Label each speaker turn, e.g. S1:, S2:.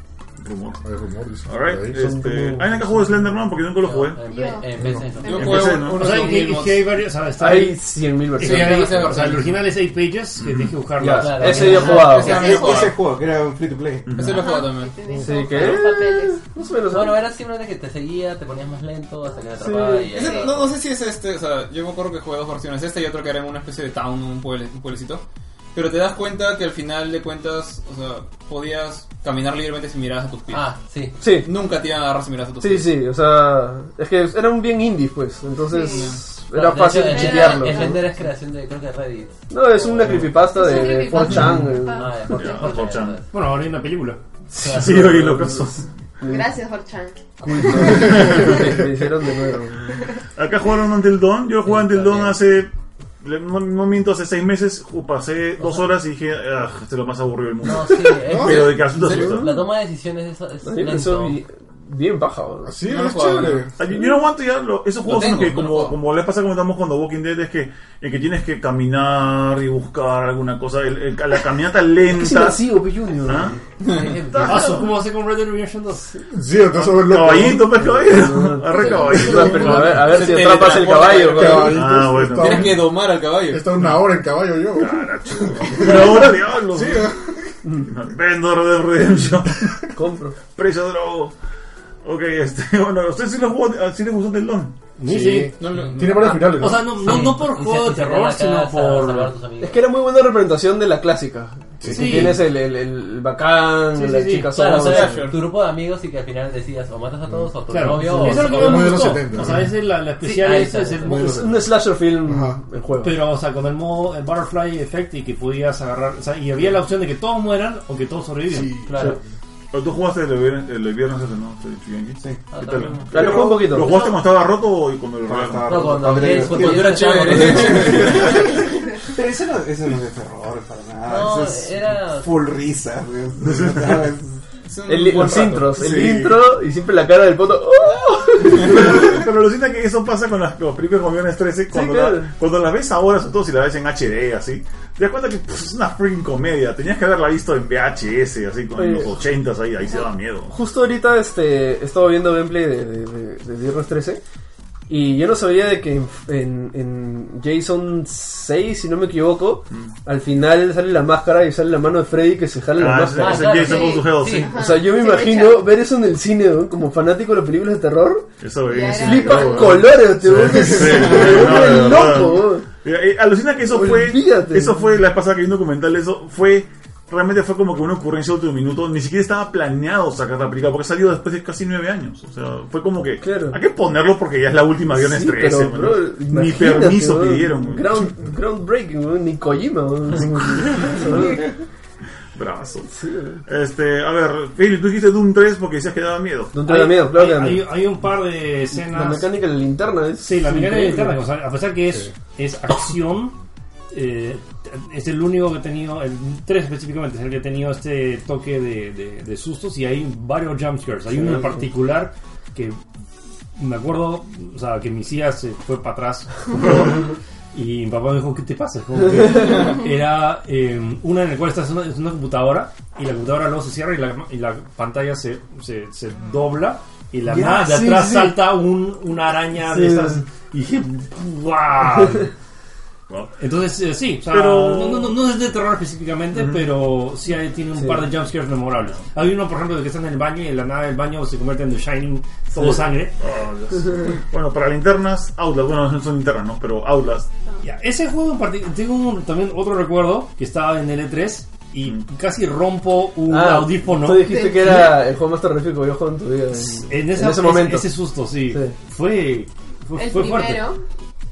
S1: Rumor.
S2: Hay rumores.
S1: Alright.
S2: Son
S1: Este,
S2: como-
S1: ¿Alguien acá jugó Slenderman? Porque yo nunca lo jugué.
S3: Yo
S1: En
S3: juego
S1: PC, ¿no?
S3: uno, o sea, que- que hay varios, o sea, está- es que hay- o sea, el original es 8 pages, que dije buscarlo.
S4: Ya,
S3: Claro.
S4: ese yo he jugado.
S3: Ese también
S5: Ese,
S3: jugaba.
S5: ese juego, que era un free to play.
S6: Ese lo juego también.
S4: Sí, que.
S7: Bueno, era simplemente que te seguía, te ponías más lento hasta que te atrapaba y
S6: Ese- no, no sé si es este, o sea, yo me acuerdo que jugué dos versiones, esta y otra este, que era en una especie de town, un, pueble- un pueblecito. Pero te das cuenta que al final de cuentas, o sea, podías caminar libremente sin miradas a tus pies.
S7: Ah, sí.
S4: Sí.
S6: Nunca te iban a agarrar sin miradas a tus
S4: Sí,
S6: pies.
S4: sí, o sea, es que era un bien indie, pues, entonces
S7: Sí.
S4: era
S7: No, de
S4: fácil
S7: hecho, era-
S4: chitearlo.
S7: el
S4: ¿no?
S7: Slender es creación de, creo que Reddit.
S4: No, es una creepypasta
S7: Es un
S4: de
S7: creepypasta.
S4: 4chan. eh.
S7: Ah, de 4chan, Ya, 4chan.
S3: Bueno, ahora hay una película.
S1: Sí, oye, lo caso.
S8: Gracias, Horchan.
S1: Me
S4: hicieron de nuevo.
S1: Acá jugaron Until Dawn. Yo jugué Until Dawn hace. le- No, no miento, hace seis meses ju- pasé dos horas y dije, ah, este es lo más aburrido del mundo.
S7: No, sí, es-
S1: Pero de que asusta,
S7: ¿En serio?
S1: asusta.
S7: La toma de decisiones es, es
S4: A mí me
S7: lento.
S4: pareció bi- bien baja. ¿no?
S2: Sí,
S7: No lo es jugaba, chévere.
S1: Ah, Yo yo no aguanto ya lo- esos
S7: Lo
S1: juegos en los
S7: tengo,
S1: que,
S7: no lo
S1: como, como les pasa comentamos cuando Walking Dead, es que, en que tienes que caminar y buscar alguna cosa. el- el- la caminata lenta.
S4: Es vacío, pe, Junior.
S1: ¿Ah?
S3: Ah, su- ¿Cómo hace con Red Dead Redemption 2?
S2: Sí, te vas a ver loco.
S1: Caballito, pues caballito. Arre caballito.
S4: No, pero a ver- a ver
S1: Se
S4: si atrapas el
S1: teletransporta
S4: caballo,
S1: el
S4: cabrón.
S1: caballito. Ah, bueno.
S6: Tienes que domar al caballo.
S2: Está una hora en caballo yo.
S1: Una hora, diablo. Vendo Red Dead Redemption.
S4: Compro.
S1: Precio de drogo. Ok, este, bueno, ¿usted sí lo jugó, sí le gustó Del Don?
S3: Sí, sí.
S6: No, no,
S2: Tiene varios finales, ¿no?
S3: O sea, no, no, no por juego de terror, sino por.
S4: Es que era muy buena representación de la clásica.
S3: Sí.
S4: Que Tienes el, el, el bacán,
S3: Sí, sí,
S4: la
S3: sí.
S4: chica
S7: Claro,
S4: sola.
S7: o sea, tu grupo de amigos y que al final decías o matas a
S4: Mm.
S7: todos o tu
S4: Claro.
S7: novio
S3: Eso
S7: o
S3: es lo que yo me gustó. O sea, esa es la, la especial.
S7: Sí, ahí
S3: esa
S7: está,
S3: es el
S7: muy
S3: modo-
S7: bien.
S4: Es un slasher film en juego.
S3: Pero, o sea, con el modo el Butterfly Effect y que podías agarrar. O sea, y había la opción de que todos mueran o que todos sobrevivan.
S1: Pero tú jugaste el viernes, el viernes ese, ¿no? Chuyanqui. Sí. ¿Qué tal?
S3: también.
S4: Claro, lo jugué un poquito.
S1: ¿Lo jugaste cuando estaba roto o cuando lo
S5: Cuando estaba
S1: regalaron?
S5: roto. No, cuando-
S1: Andrés,
S5: cuando
S1: ¿qué?
S5: era chévere.
S1: chévere.
S5: Pero eso no, eso no es de terror para nada.
S7: No,
S5: eso es
S7: era-
S5: full risa. pues. Es un
S4: El,
S5: buen
S4: los
S5: rato.
S4: intros, el
S5: Sí.
S4: intro y siempre la cara del poto.
S1: Pero lo siento que eso pasa con las, con los primeros Comiones 13. Cuando,
S4: claro.
S1: la- cuando las ves ahora, sobre todo si las ves en HD, así, te das cuenta que pff, es una freaking comedia. Tenías que haberla visto en VHS, así, con
S4: Oye.
S1: los 80s ahí, ahí se da miedo.
S4: Justo ahorita este, estaba viendo gameplay de, de, de- de Viernes 13 y yo no sabía de que en, en- en Jason 6, si no me equivoco,
S1: Mm.
S4: al final sale la máscara y sale la mano de Freddy que se jala la
S1: Ah,
S4: máscara.
S1: ese- ese Ah, claro, Jason sí, Goes to Hell, sí. sí.
S4: O sea, yo me
S1: Sí,
S4: imagino ver eso en el cine, ¿no? como fanático de las películas de terror.
S1: Eso es.
S4: Flipas colores, te vuelves- te vuelves loco, weón.
S1: Alucina que eso fue. Eso fue la vez pasada que vi un documental. Eso fue. Realmente fue como que una ocurrencia de último minuto. Ni siquiera estaba planeado sacar la película porque salió después de casi nueve años. O sea, fue como que. Hay que ponerlo porque ya es la última de Viernes
S4: Sí,
S1: 13.
S4: pero,
S1: mano.
S4: bro,
S1: Ni
S4: imagínate,
S1: permiso
S4: weón.
S1: pidieron. weón.
S4: Ground, groundbreaking, weón, ni Kojima. weón.
S1: Bravazo. Este, a ver, Phil, tú dijiste Doom 3 porque decías que daba miedo.
S4: Doom 3 da miedo, claro que da
S3: Hay,
S4: miedo.
S3: hay un par de escenas.
S4: La mecánica de la linterna es.
S3: Sí, la mecánica de la
S4: increíble.
S3: linterna, o sea, a pesar que es, es acción, eh, es el único que he tenido, el 3 específicamente, es el que ha tenido este toque de, de- de sustos y hay varios jumpscares. Hay
S4: Sí.
S3: uno en particular que me acuerdo, o sea, que mi tía se fue para atrás y mi papá me dijo, ¿qué te pasa? Es como que era eh, una en la cual estás en una, en una computadora y la computadora luego se cierra y la, y la pantalla se, se, se dobla. Y la
S4: Ya,
S3: nada de
S4: Ah, sí,
S3: atrás
S4: sí.
S3: salta un, una araña
S4: Sí.
S3: de estas y dije, ¡guau! Entonces, eh, sí, o sea,
S4: Pero-
S3: no, no- no es de terror específicamente,
S4: Ujú.
S3: pero sí hay- tiene un
S4: Sí.
S3: par de jumpscares memorables. Hay uno, por ejemplo, de que están en el baño y de la nada del baño se convierte en The Shining, todo
S1: Sí.
S3: sangre.
S1: Oh, Dios. bueno, para linternas, Outlast. Bueno, no son linternas, ¿no? Pero Outlast.
S3: Ya, Ese juego en particular, tengo un- también otro recuerdo que estaba en el E3 y casi rompo un
S4: Ah,
S3: audífono.
S4: Tú dijiste que era el juego más terrorífico que yo juego en tu vida.
S3: En, esa-
S4: ese momento.
S3: Ese susto, sí. Fue, fue,
S8: El
S3: fue fuerte.
S8: primero.